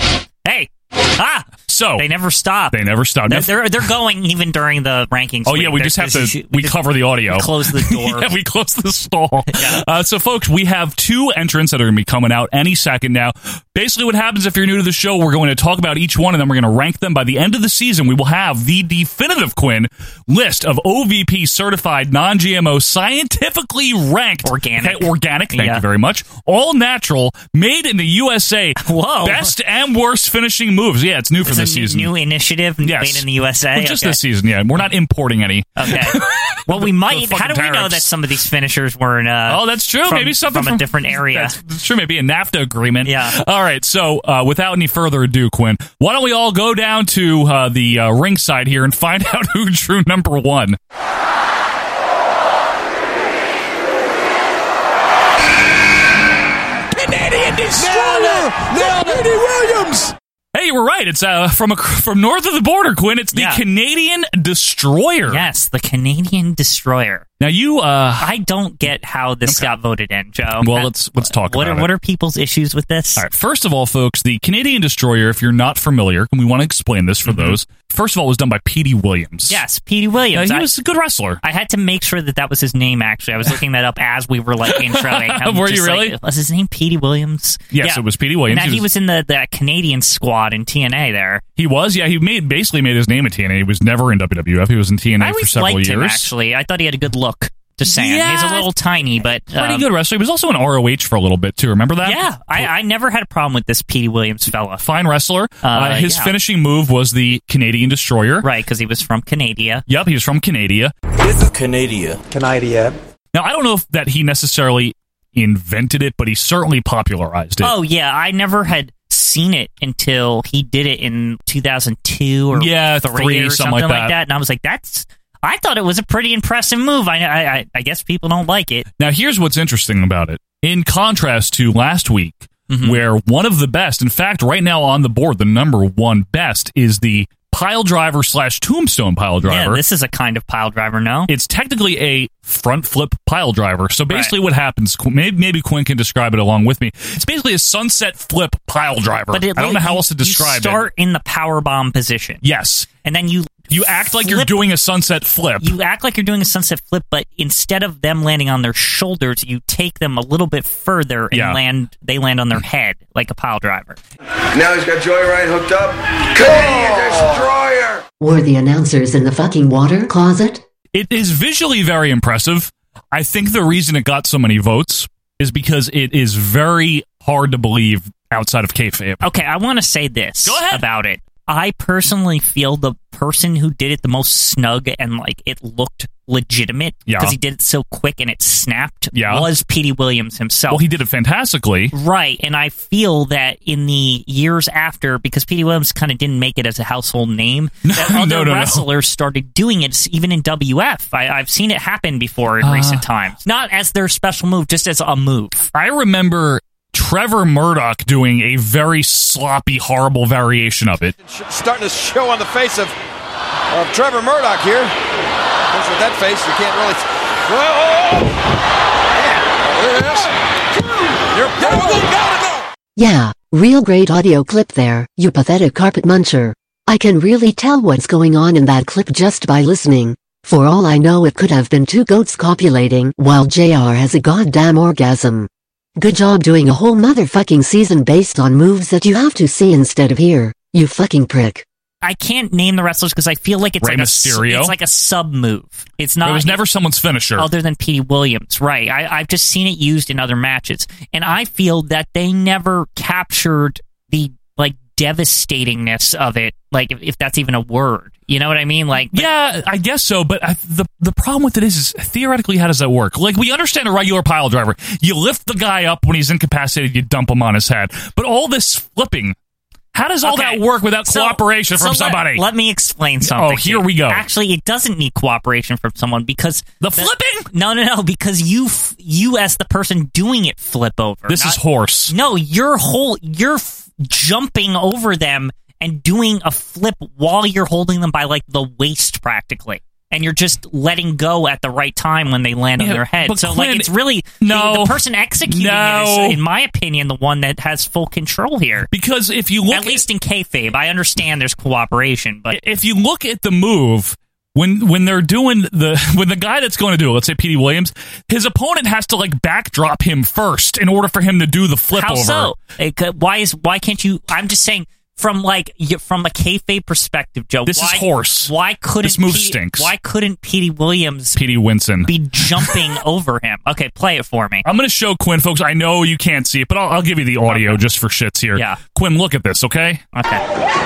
hey. Ah. so They never stop. they never stop. They're, they're they're going even during the rankings. oh yeah, week. we They're- just have they're- to we just cover the audio. Close the door. yeah, we close the stall. Uh, so, folks, we have two entrants that are going to be coming out any second now. Basically, what happens if you're new to the show, we're going to talk about each one and then we're going to rank them. By the end of the season, we will have the definitive Quinn list of OVP certified non GMO, scientifically ranked Organic. Okay, organic. Thank Yeah. you very much. All natural, made in the USA. Whoa. Best and worst finishing moves. Yeah, it's new for It's this a season. new initiative Yes. made in the USA. Well, just Okay. this season, yeah. We're not importing any. Okay. Well, we might. The How do we fucking know that tariffs. some of these finishers were in? Uh, Oh, that's true. from- maybe something from a different area. That's, that's true. Maybe a NAFTA agreement. Yeah. All right. So, uh, without any further ado, Quinn, why don't we all go down to uh, the uh, ringside here and find out who drew number one? Canadian destroyer. Nailed it. Williams. Hey, you were right. It's uh, from a, from north of the border, Quinn. It's the Yeah. Canadian Destroyer. Yes, the Canadian destroyer. Now you, uh, I don't get how this got voted in, Joe. Well, That- let's- let's talk what about are, What it. are people's issues with this? all right. First of all, folks, the Canadian Destroyer. If you're not familiar, and we want to explain this for those. First of all, it was done by Petey Williams. Mm-hmm. Yes, Petey Now, Williams. he I- was a good wrestler. I had to make sure that that was his name. Actually, I was looking that up as we were like introing. I'm Were you just really? Like, was his name Petey Williams? Yes, it was Petey Williams. Now He he, was- was, in the that Canadian squad in TNA. There, He was, yeah. He made basically made his name in TNA. He was never in WWF. He was in TNA I for always several liked years. him. Actually, I thought he had a good look. Just saying, he's a Yeah. little tiny, but Pretty um, good wrestler. He was also in ROH for a little bit too. Remember that? Yeah, I, I never had a problem with this Petey Williams fella. Fine wrestler. Uh, his finishing move was the Canadian Destroyer. Right, because he was from Canada. Yep, he was from Canada. This is Canada. Canada. Now, I don't know if that he necessarily invented it, but he certainly popularized it. Oh yeah, I never had seen it until he did it in 2002 or Yeah, three, three, something or like something, like, that. that. And I was like, that's. I thought it was a pretty impressive move. I I, I, I guess people don't like it. Now, here's what's interesting about it. In contrast to last week, Mm-hmm. where one of the best, in fact, right now on the board, the number one best is the pile driver slash tombstone pile driver. Yeah, this is a kind of pile driver. No, it's technically a front flip pile driver. So basically, what happens? Qu- Maybe, maybe Quinn can describe it along with me. It's basically a sunset flip pile driver. But it, I don't know how you- else to You describe it. start in the power bomb position. Yes, and then you you act like you're doing a sunset flip. You act like you're doing a sunset flip, but instead of them landing on their shoulders, you take them a little bit further and Yeah. land. They land on their head like a pile driver. Now he's got Joyride hooked up. Canadian Destroyer. Were the announcers in the fucking water closet? It is visually very impressive. I think the reason it got so many votes is because it is very hard to believe outside of kayfabe. Okay, I want to say this about it. I personally feel the person who did it the most snug and like it looked legitimate Yeah. because he did it so quick and it snapped Yeah. was Petey Williams himself. Well, he did it fantastically. Right, and I feel that in the years after, because Petey Williams kind of didn't make it as a household name, that no, other no, no. wrestlers started doing it, s- even in WF. I, I've seen it happen before in Uh. recent times. Not as their special move, just as a move. I remember Trevor Murdoch doing a very sloppy, horrible variation of it. starting to show on the face of, of Trevor Murdoch here. Of course, with that face, you can't really. oh, Whoa! You're Yeah, real great audio clip there, you pathetic carpet muncher. I can really tell what's going on in that clip just by listening. For all I know, it could have been two goats copulating while JR has a goddamn orgasm. Good job doing a whole motherfucking season based on moves that you have to see instead of hear, you fucking prick. I can't name the wrestlers because I feel like it's Rey like a s- Mysterio? it's like a sub move. It's not. it was never someone's finisher. other than Petey Williams, right? I, I've just seen it used in other matches, and I feel that they never captured the like devastatingness of it, like if, if that's even a word. You know what I mean? Like, yeah, I guess so. But I, the the problem with it is, is theoretically, how does that work? Like we understand a regular pile driver, you lift the guy up when he's incapacitated, you dump him on his head. But all this flipping, how does all Okay. that work without So- cooperation so from let- somebody? Let, me explain something. Oh, here to you. we go. Actually, it doesn't need cooperation from someone because the, flipping. No, no, no. Because you, f- you as the person doing it, flip over. This is horse. No, your whole you're f- jumping over them and doing a flip while you're holding them by like the waist practically. And you're just letting go at the right time when they land Yeah, on their head. but So, Quinn, like, it's really no. the, the person executing No. it is, in my opinion, the one that has full control here. Because if you look at least in kayfabe, I understand there's cooperation, but if you look at the move when when they're doing the when the guy that's going to do it, let's say Petey Williams, his opponent has to like backdrop him first in order for him to do the flip How over. so? It could- why is why can't you? I'm just saying from like y- from a kayfabe perspective, Joe. This is why- horse. Why couldn't This move Petey- stinks. Why couldn't Petey Williams Petey Winson. be jumping over him? Okay, play it for me. I'm going to show Quinn, folks. I know you can't see it, but I'll, I'll give you the audio just for shits here. Yeah. Quinn, look at this, okay? Okay.